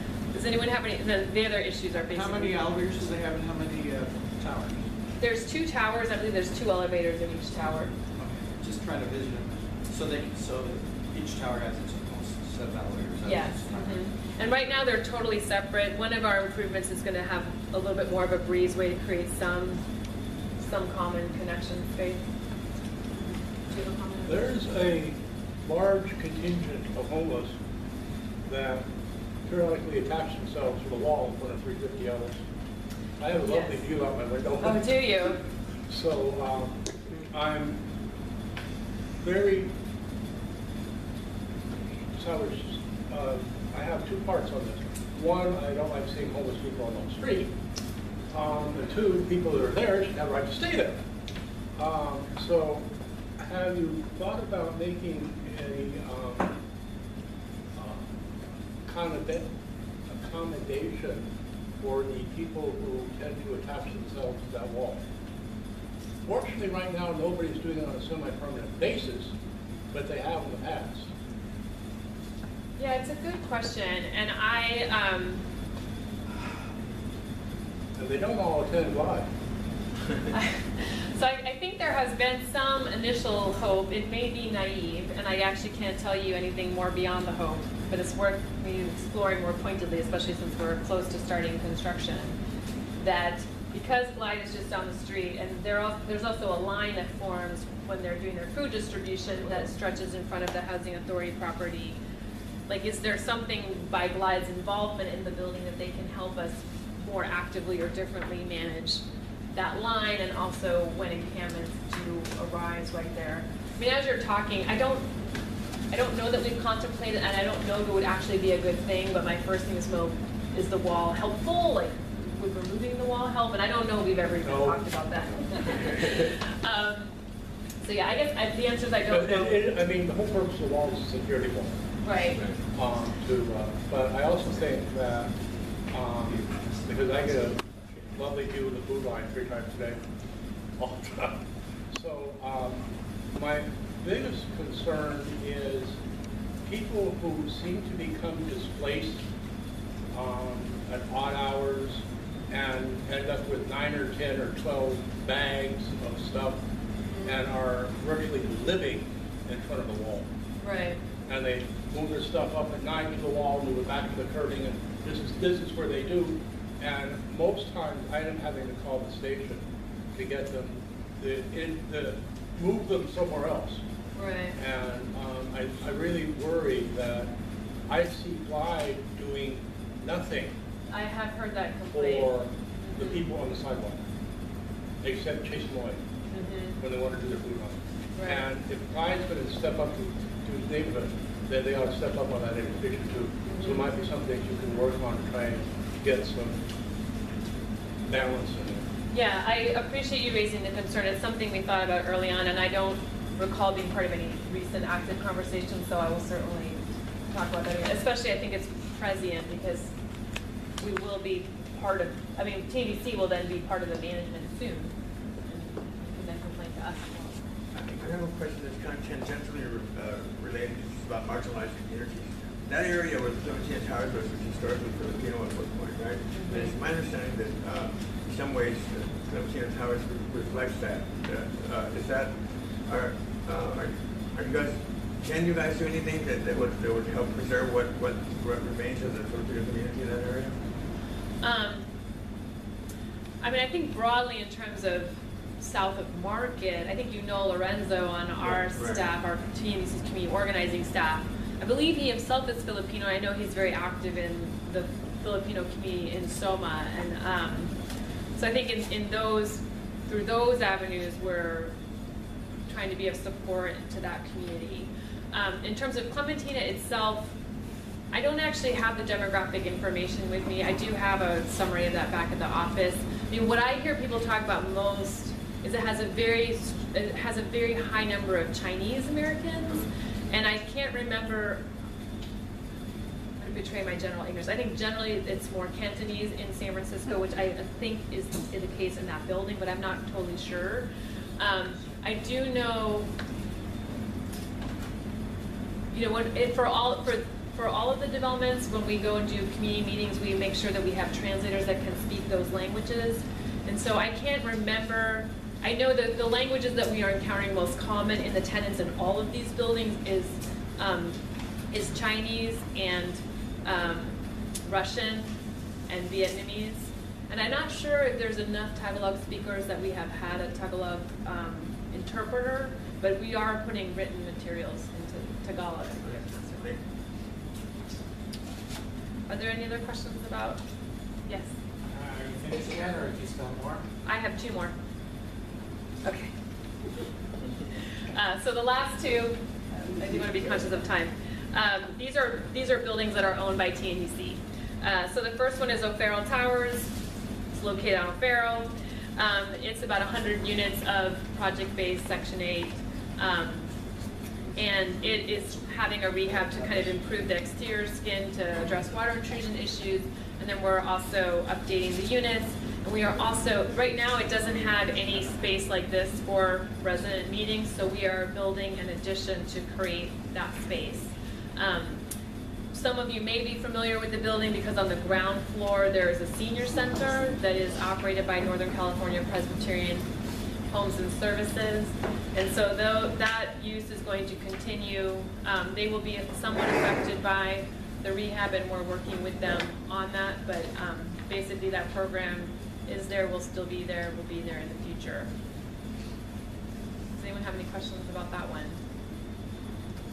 Does anyone have any, the, the other issues are basically. How many elevators do they have and how many uh, towers? There's two towers, I believe there's two elevators in each tower. Okay, Just trying to vision it. So they, so each tower has its own set of elevators? That's Yes. just fine. mhm. And right now, they're totally separate. One of our improvements is gonna have a little bit more of a breezeway to create some, some common connection space. Do you have a comment? There's a large contingent of homeless that periodically attach themselves to the wall in front of 350 Ellis. I have a lovely Yes. view out my window. Oh, do you? So um, I'm very, so it's, uh, I have two parts on this. One, I don't like seeing homeless people on the street. Um, And two, people that are there should have a right to stay there. Um, So have you thought about making a um, accommoda- accommodation for the people who tend to attach themselves to that wall? Fortunately, right now, nobody's doing it on a semi-permanent basis, but they have in the past. Yeah, it's a good question, and I, um, And they don't all attend live. So I, I think there has been some initial hope. It may be naive, and I actually can't tell you anything more beyond the hope, but it's worth me exploring more pointedly, especially since we're close to starting construction. That because Glide is just down the street, and there's also a line that forms when they're doing their food distribution that stretches in front of the housing authority property. Like, is there something by Glide's involvement in the building that they can help us more actively or differently manage that line and also when encampments do arise right there? I mean, as you're talking, I don't, I don't know that we've contemplated, and I don't know if it would actually be a good thing, but my first thing is, well, is the wall helpful? Like, would removing the wall help? And I don't know if we've ever even No. talked about that. Um, So yeah, I guess I- the answer is I don't But know. it- it- I mean, the whole purpose of the wall is a security wall. Right. um, to, uh, but I also think that, um, because I get a lovely view of the food line three times a day, all the time. So, um, my biggest concern is people who seem to become displaced, um, at odd hours and end up with nine or 10 or 12 bags of stuff and are virtually living in front of the wall Right. and they move their stuff up at night to the wall, move it back to the curbing, and this is, this is where they do. And most times, I am having to call the station to get them, the, in, the, move them somewhere else. Right. And, um, I, I really worry that I see Glide doing nothing I have heard that complaint. for the people on the sidewalk, except chase them away Mhm. when they want to do their food line. Right. And if Glide's gonna step up to, to his neighborhood, then they ought to step up on that intersection too. So it might be something you can work on to try and get some balance in it. Yeah, I appreciate you raising the concern. It's something we thought about early on, and I don't recall being part of any recent active conversations, so I will certainly talk about that again. Especially, I think it's prescient because we will be part of, I mean, TNDC will then be part of the management soon. And can then complain to us. I have a question that's kind of tangentially uh, related, it's about marginalized communities. That area where the Clementina Towers was was historically Filipino at one point, right? And it's my understanding that uh, in some ways, the Clementina Towers reflects that. Uh, Is that, are, uh, are are you guys, can you guys do anything that that would, that would help preserve what, what what remains of the Filipino community in that area? Um, I mean, I think broadly in terms of south of Market, I think you know Lorenzo on our Yeah, right. staff, our TNDC's community organizing staff. I believe he himself is Filipino. I know he's very active in the Filipino community in Soma, and um, so I think in, in those through those avenues, we're trying to be of support to that community. Um, in terms of Clementina itself, I don't actually have the demographic information with me. I do have a summary of that back at the office. I mean, what I hear people talk about most is it has a very, it has a very high number of Chinese Americans, and I can't remember, I'm gonna betray my general ignorance, I think generally it's more Cantonese in San Francisco, which I think is, is the case in that building, but I'm not totally sure. Um, I do know you know, when, it, for all, for, for all of the developments, when we go and do community meetings, we make sure that we have translators that can speak those languages. And so I can't remember, I know that the languages that we are encountering most common in the tenants in all of these buildings is, um, is Chinese and, um, Russian and Vietnamese. And I'm not sure if there's enough Tagalog speakers that we have had a Tagalog, um, interpreter, but we are putting written materials into Tagalog. Are there any other questions about? Yes, Are you finished yet, or do you still have more? I have two more. Okay. Uh, so the last two, I do want to be conscious of time. Um, these are these are buildings that are owned by TNDC. Uh, so the first one is O'Farrell Towers. It's located on O'Farrell. Um, it's about 100 units of project-based Section 8. Um, and it is having a rehab to kind of improve the exterior skin to address water intrusion issues. And then we're also updating the units. We are also, right now, it doesn't have any space like this for resident meetings, so we are building an addition to create that space. Um, some of you may be familiar with the building because on the ground floor, there is a senior center that is operated by Northern California Presbyterian Homes and Services. And so though that use is going to continue, um, they will be somewhat affected by the rehab and we're working with them on that. But, um, basically that program is there, will still be there, will be there in the future. Does anyone have any questions about that one?